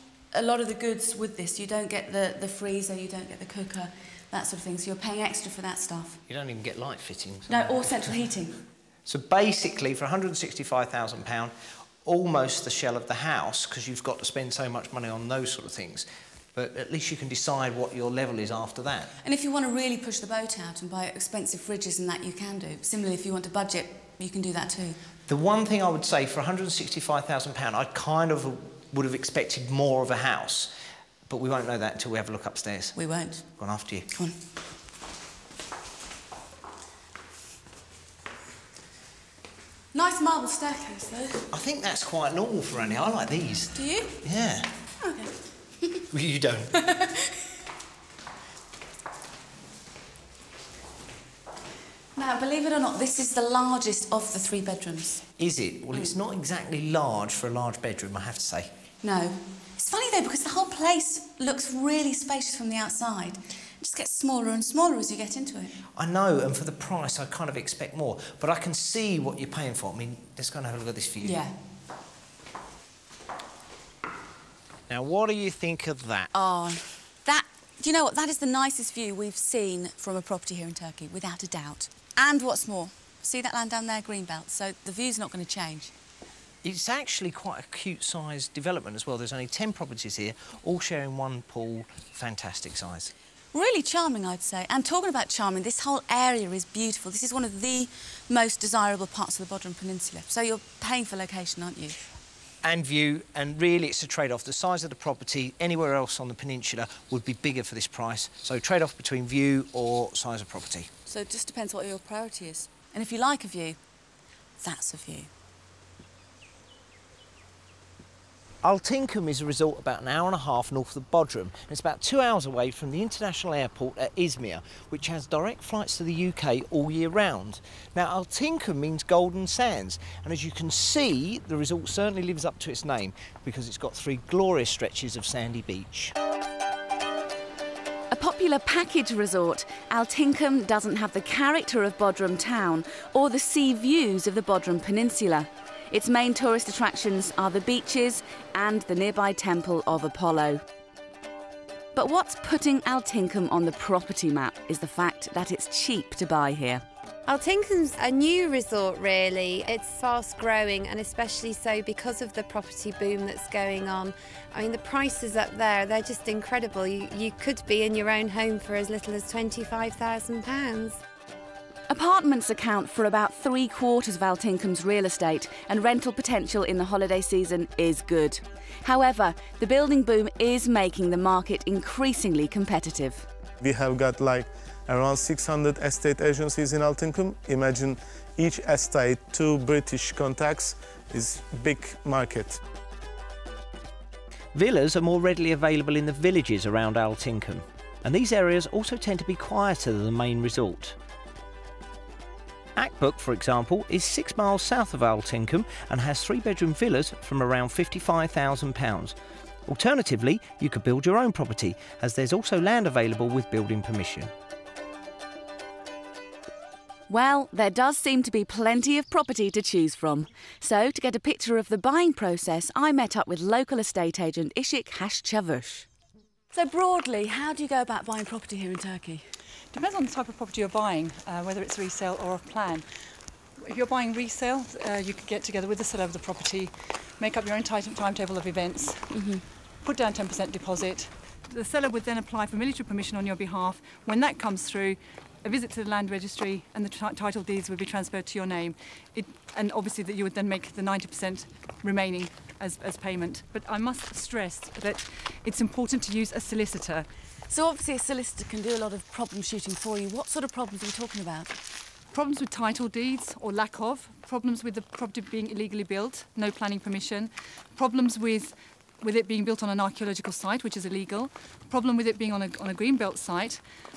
a lot of the goods with this. You don't get the, the freezer, you don't get the cooker, that sort of thing. So you're paying extra for that stuff. You don't even get light fittings. No, or central heating. So basically, for £165,000, almost the shell of the house, because you've got to spend so much money on those sort of things. But at least you can decide what your level is after that. And if you want to really push the boat out and buy expensive fridges and that, you can do. Similarly, if you want to budget, you can do that too. The one thing I would say for £165,000, I kind of would have expected more of a house. But we won't know that until we have a look upstairs. We won't. Gone after you. Come on. Nice marble staircase, though. I think that's quite normal for Annie. I like these. Do you? Yeah. Okay. Well, you don't. Now, believe it or not, this is the largest of the three bedrooms. Is it? Well, it's not exactly large for a large bedroom, I have to say. No. It's funny though, because the whole place looks really spacious from the outside. It just gets smaller and smaller as you get into it. I know, and for the price, I kind of expect more. But I can see what you're paying for. I mean, let's go and have a look at this view. Yeah. Now, what do you think of that? Oh, that. Do you know what? That is the nicest view we've seen from a property here in Turkey, without a doubt. And what's more, see that land down there, Greenbelt? So the view's not going to change. It's actually quite a cute sized development as well. There's only 10 properties here, all sharing one pool. Fantastic size. Really charming, I'd say. And talking about charming, this whole area is beautiful. This is one of the most desirable parts of the Bodrum Peninsula. So you're paying for location, aren't you? And view, and really it's a trade off. The size of the property anywhere else on the peninsula would be bigger for this price. So, trade off between view or size of property. So it just depends what your priority is. And if you like a view, that's a view. Altinkum is a resort about an hour and a half north of Bodrum. And it's about two hours away from the international airport at Izmir, which has direct flights to the UK all year round. Now, Altinkum means golden sands, and as you can see, the resort certainly lives up to its name because it's got three glorious stretches of sandy beach. A popular package resort, Altinkum doesn't have the character of Bodrum town or the sea views of the Bodrum Peninsula. Its main tourist attractions are the beaches and the nearby Temple of Apollo. But what's putting Altinkum on the property map is the fact that it's cheap to buy here. Altinkum's a new resort, really. It's fast growing, and especially so because of the property boom that's going on. I mean, the prices up there, they're just incredible. You, you could be in your own home for as little as £25,000. Apartments account for about three quarters of Altinkum's real estate, and rental potential in the holiday season is good. However, the building boom is making the market increasingly competitive. We have got like around 600 estate agencies in Altinkum. Imagine each estate, two British contacts, is big market. Villas are more readily available in the villages around Altinkum, and these areas also tend to be quieter than the main resort. Akbuk, for example, is six miles south of Altinkum and has three bedroom villas from around £55,000. Alternatively, you could build your own property, as there's also land available with building permission. Well, there does seem to be plenty of property to choose from. So, to get a picture of the buying process, I met up with local estate agent Ishik Hashchavush. So, broadly, how do you go about buying property here in Turkey? Depends on the type of property you're buying, uh, whether it's resale or off plan. If you're buying resale, uh, you could get together with the seller of the property, make up your own timetable of events, mm-hmm. put down 10% deposit. The seller would then apply for military permission on your behalf. When that comes through, a visit to the land registry and the t- title deeds would be transferred to your name. It, and obviously that you would then make the 90% remaining as, as payment. But I must stress that it's important to use a solicitor. So obviously a solicitor can do a lot of problem shooting for you. What sort of problems are we talking about? Problems with title deeds or lack of, problems with the property being illegally built, no planning permission, problems with with it being built on an archaeological site, which is illegal, problem with it being on a, on a greenbelt site,